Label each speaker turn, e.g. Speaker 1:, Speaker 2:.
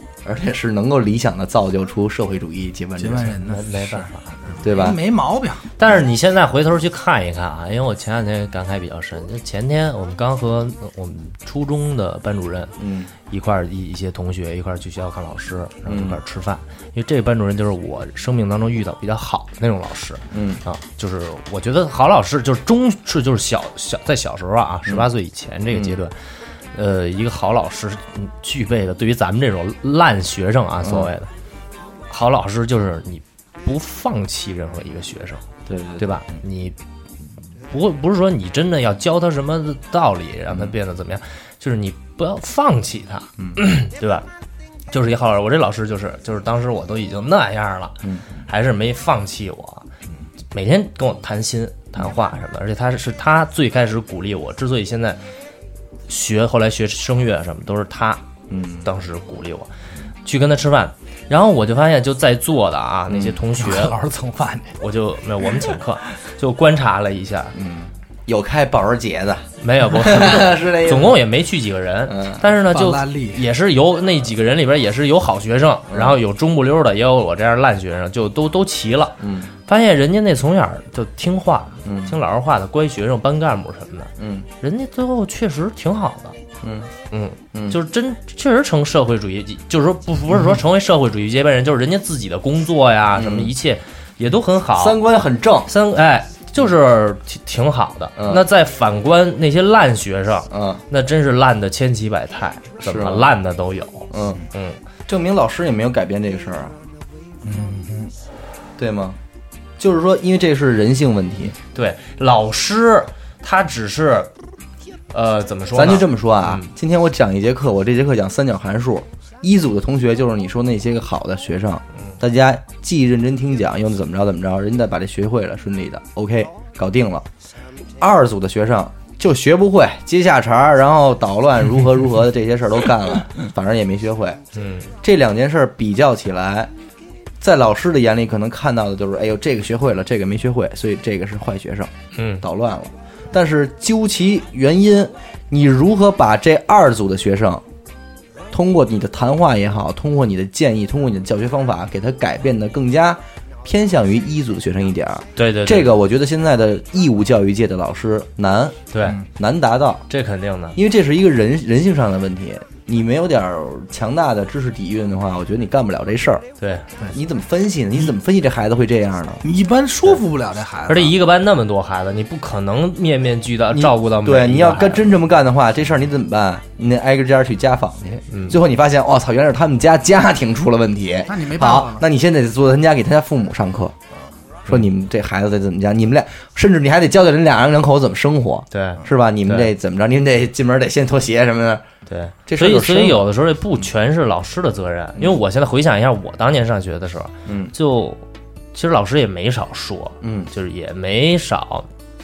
Speaker 1: 而且是能够理想的造就出社会主义接班
Speaker 2: 接
Speaker 1: 人，
Speaker 2: 班人呢？
Speaker 3: 没办法。
Speaker 1: 对吧？
Speaker 2: 没毛病。
Speaker 3: 但是你现在回头去看一看啊，因为我前两天感慨比较深，就前天我们刚和我们初中的班主任，
Speaker 1: 嗯，
Speaker 3: 一块儿一一些同学一块儿去学校看老师，然后一块儿吃饭。因为这个班主任就是我生命当中遇到比较好的那种老师，
Speaker 1: 嗯
Speaker 3: 啊，就是我觉得好老师就是中是就是小小在小时候啊，十八岁以前这个阶段。呃，一个好老师嗯具备的，对于咱们这种烂学生啊，所谓的、好老师，就是你不放弃任何一个学生，
Speaker 1: 对对
Speaker 3: 对吧？你不会不是说你真的要教他什么道理，让他变得怎么样，就是你不要放弃他， 对吧？就是一好老师，我这老师就是就是当时我都已经那样了，还是没放弃我，每天跟我谈心谈话什么的，而且他是是他最开始鼓励我，之所以现在学后来学声乐什么都是他，嗯，当时鼓励我去跟他吃饭。然后我就发现，就在座的啊那些同 学，
Speaker 2: 老师蹭饭去，
Speaker 3: 我就没有我们请客， 就观察了一下，
Speaker 1: 有开保时捷的，
Speaker 3: 没有不，
Speaker 1: 是那意思
Speaker 3: 总共也没去几个人，
Speaker 1: 嗯
Speaker 3: 但是呢，
Speaker 2: 法
Speaker 3: 就
Speaker 2: 拉利
Speaker 3: 也是有那几个人里边也是有好学生，
Speaker 1: 嗯
Speaker 3: 然后有中不溜的，也有我这样烂学生，就都都齐了。
Speaker 1: 嗯，
Speaker 3: 发现人家那从小就听话，
Speaker 1: 嗯
Speaker 3: 听老师话的乖学生、班干部什么的，
Speaker 1: 嗯，
Speaker 3: 人家最后确实挺好的。
Speaker 1: 嗯
Speaker 3: 嗯
Speaker 1: 嗯
Speaker 3: 就是真确实成社会主义，就是说不不是说成为社会主义接班人，就是人家自己的工作呀，什么一切也都很好。
Speaker 1: 嗯三观很正，
Speaker 3: 三哎，就是挺挺好的。
Speaker 1: 嗯
Speaker 3: 那再反观那些烂学生，
Speaker 1: 嗯
Speaker 3: 那真是烂的千奇百态，
Speaker 1: 是
Speaker 3: 怎
Speaker 1: 吗
Speaker 3: 么烂的都有。
Speaker 1: 嗯，
Speaker 3: 嗯，
Speaker 1: 证明老师也没有改变这个事儿啊，嗯，对吗？就是说，因为这是人性问题，
Speaker 3: 对，老师他只是，呃，怎么说嗯呢？
Speaker 1: 咱就这么说啊，今天我讲一节课，我这节课讲三角函数。一组的同学就是你说那些个好的学生，
Speaker 3: 嗯
Speaker 1: 大家既认真听讲，又怎么着怎么着，人家把这学会了，顺利的，OK，搞定了。二组的学生就学不会接下茬儿，然后捣乱，如何如何的这些事儿都干 了，反正也没学会。
Speaker 3: 嗯，
Speaker 1: 这两件事儿比较起来，在老师的眼里可能看到的就是，哎呦，这个学会了，这个没学会，所以这个是坏学生。
Speaker 3: 嗯
Speaker 1: 捣乱了。但是究其原因，你如何把这二组的学生，通过你的谈话也好，通过你的建议，通过你的教学方法，给他改变的更加偏向于一组的学生一点儿？
Speaker 3: 对对对
Speaker 1: 这个我觉得现在的义务教育界的老师难
Speaker 3: 对，
Speaker 1: 难达到，
Speaker 3: 这肯定的。
Speaker 1: 因为这是一个人人性上的问题。你没有点儿强大的知识底蕴的话，我觉得你干不了这事儿。
Speaker 3: 对，
Speaker 1: 你怎么分析呢？你怎么分析这孩子会这样呢？
Speaker 2: 你一般说服不了这孩子。
Speaker 3: 而且一个班那么多孩子，你不可能面面俱到
Speaker 1: 你
Speaker 3: 照顾到每一个
Speaker 1: 对，你要
Speaker 3: 孩
Speaker 1: 跟
Speaker 3: 子
Speaker 1: 真这么干的话，这事儿你怎么办？你得挨个家去家访去。
Speaker 3: 嗯
Speaker 1: 最后你发现，我、操，原来是他们家家庭出了问题。
Speaker 2: 那你没办法
Speaker 1: 好
Speaker 2: 了，
Speaker 1: 那你现在得坐他家给他家父母上课，
Speaker 3: 嗯
Speaker 1: 说你们这孩子得怎么家，你们俩，甚至你还得教教人俩人两口子怎么生活，
Speaker 3: 对
Speaker 1: 是吧？你们
Speaker 3: 对
Speaker 1: 得怎么着？你们得进门得先脱鞋什么的。
Speaker 3: 对，
Speaker 1: 这事
Speaker 3: 所
Speaker 1: 儿
Speaker 3: 以
Speaker 1: 有深
Speaker 3: 所以
Speaker 1: 了嗯
Speaker 3: 有的时候这不全是老师的责任，因为我现在回想一下我当年上学的时候，
Speaker 1: 嗯
Speaker 3: 就其实老师也没少说，
Speaker 1: 嗯
Speaker 3: 就是也没少